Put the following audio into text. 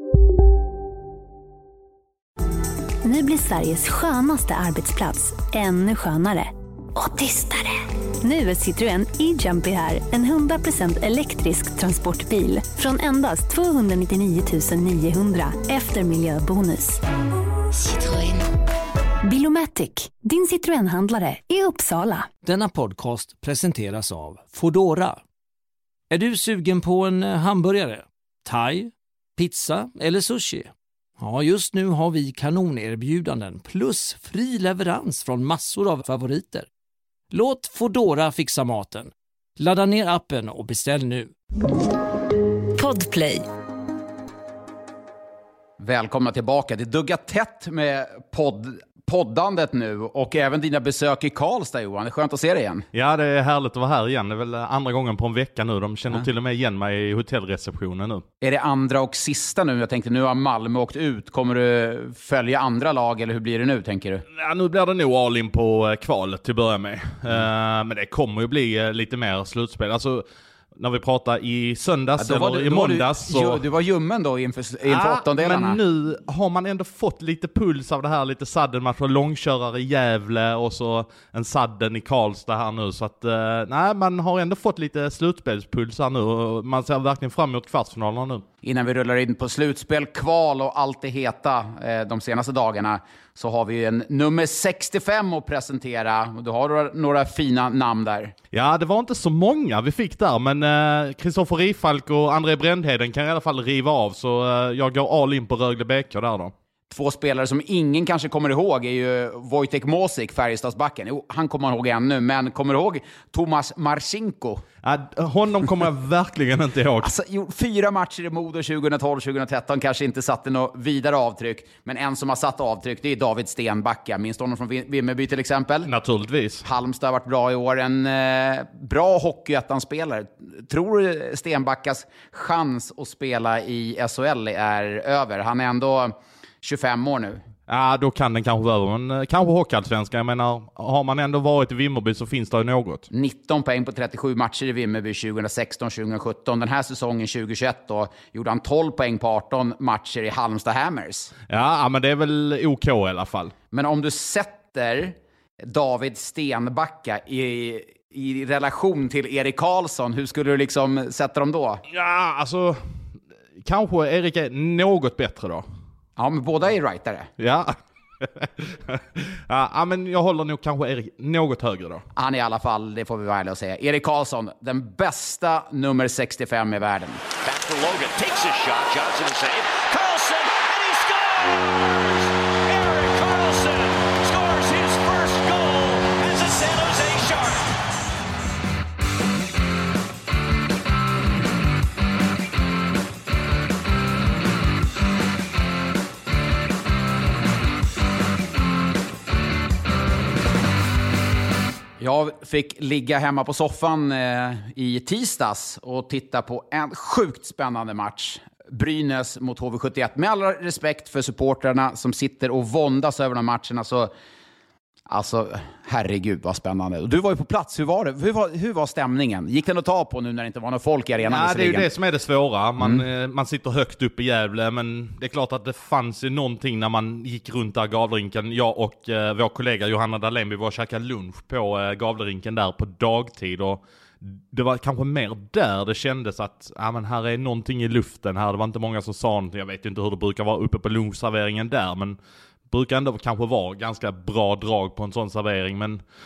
Nu blir Sveriges skönaste arbetsplats ännu skönare. Och tystare. Nu är Citroën E-Jumpy här. En 100% elektrisk transportbil. Från endast 299 900 efter miljöbonus. Citroën. Bilomatic. Din Citroën-handlare i Uppsala. Denna podcast presenteras av Fodora. Är du sugen på en eh, hamburgare? Thai? Pizza eller sushi? Ja, just nu har vi kanonerbjudanden plus fri leverans från massor av favoriter. Låt Fodora fixa maten. Ladda ner appen och beställ nu. Podplay. Välkomna tillbaka. Det duggar tätt med podd, poddandet nu och även dina besök i Karlstad Johan. Det är skönt att se dig igen. Ja, det är härligt att vara här igen. Det är väl andra gången på en vecka nu. De känner Ja. till och med igen mig i hotellreceptionen nu. Är det andra och sista nu? Jag tänkte nu har Malmö åkt ut. Kommer du följa andra lag eller hur blir det nu tänker du? Ja, nu blir det nog all in på eh, kvalet till att börja med. Eh, men det kommer ju bli eh, lite mer slutspel. Alltså, när vi pratar i söndags Ja, eller du- i du- måndags ju- så... Du var ljummen då inför, inför Ja, åttondelarna. men nu har man ändå fått lite puls av det här, lite saddenmatcher, långkörare i Gävle och så en sadden i Karlstad här nu. Så att, eh, nej, man har ändå fått lite slutspelspuls här nu och man ser verkligen fram emot kvartsfinalerna nu. Innan vi rullar in på slutspel, kval och allt det heta eh, de senaste dagarna så har vi en nummer 65 att presentera. Du har några, några fina namn där. Ja, det var inte så många vi fick där, men eh, Kristoffer Rifalk och André Brändheden kan i alla fall riva av, så eh, jag går all in på Rögle BK där då. Två spelare som ingen kanske kommer ihåg är ju Wojtek Mosik, Färjestadsbacken. Jo, han kommer man ihåg ännu, men kommer du ihåg Tomas Marcinko? Ja, honom kommer jag verkligen inte ihåg. Alltså, jo, fyra matcher i Modo 2012-2013 kanske inte satte något vidare avtryck, men en som har satt avtryck det är David Stenbacka. Minns du honom från Vim- Vimmerby till exempel? Naturligtvis. Halmstad har varit bra i år. En eh, bra Hockeyettan-spelare. Tror du Stenbackas chans att spela i SHL är över? Han är ändå 25 år nu. Ja, då kan den kanske vara över, men eh, kanske Hockeyallsvenskan. Jag menar, har man ändå varit i Vimmerby så finns det ju något. 19 poäng på 37 matcher i Vimmerby 2016-2017. Den här säsongen 2021 då, gjorde han 12 poäng på 18 matcher i Halmstad Hammers. Ja, ja, men det är väl OK i alla fall. Men om du sätter David Stenbacka i, i relation till Erik Karlsson, hur skulle du liksom sätta dem då? Ja, alltså... Kanske Erik är något bättre då. Ja, men båda är rightare. Ja. ja, men jag håller nog kanske Erik något högre då. Han är i alla fall, det får vi vara ärliga och säga, Erik Karlsson, den bästa nummer 65 i världen. Back for Logan. Takes a shot. Johnson save. Jag fick ligga hemma på soffan eh, i tisdags och titta på en sjukt spännande match. Brynäs mot HV71. Med all respekt för supportrarna som sitter och våndas över de här matcherna så... Alltså, herregud vad spännande. Du var ju på plats. Hur var det? Hur var, hur var stämningen? Gick den att ta på nu när det inte var någon folk i arenan Ja, det är ju det som är det svåra. Man, eh, man sitter högt upp i Gävle, men det är klart att det fanns ju någonting när man gick runt där Gavlerinken. Jag och eh, vår kollega Johanna Dahlén, vi var och käkade lunch på eh, Gavlerinken där på dagtid. Och det var kanske mer där det kändes att ja, men här är någonting i luften här. Det var inte många som sa någonting. Jag vet ju inte hur det brukar vara uppe på lunchserveringen där, men brukar ändå kanske vara ganska bra drag på en sån servering. Men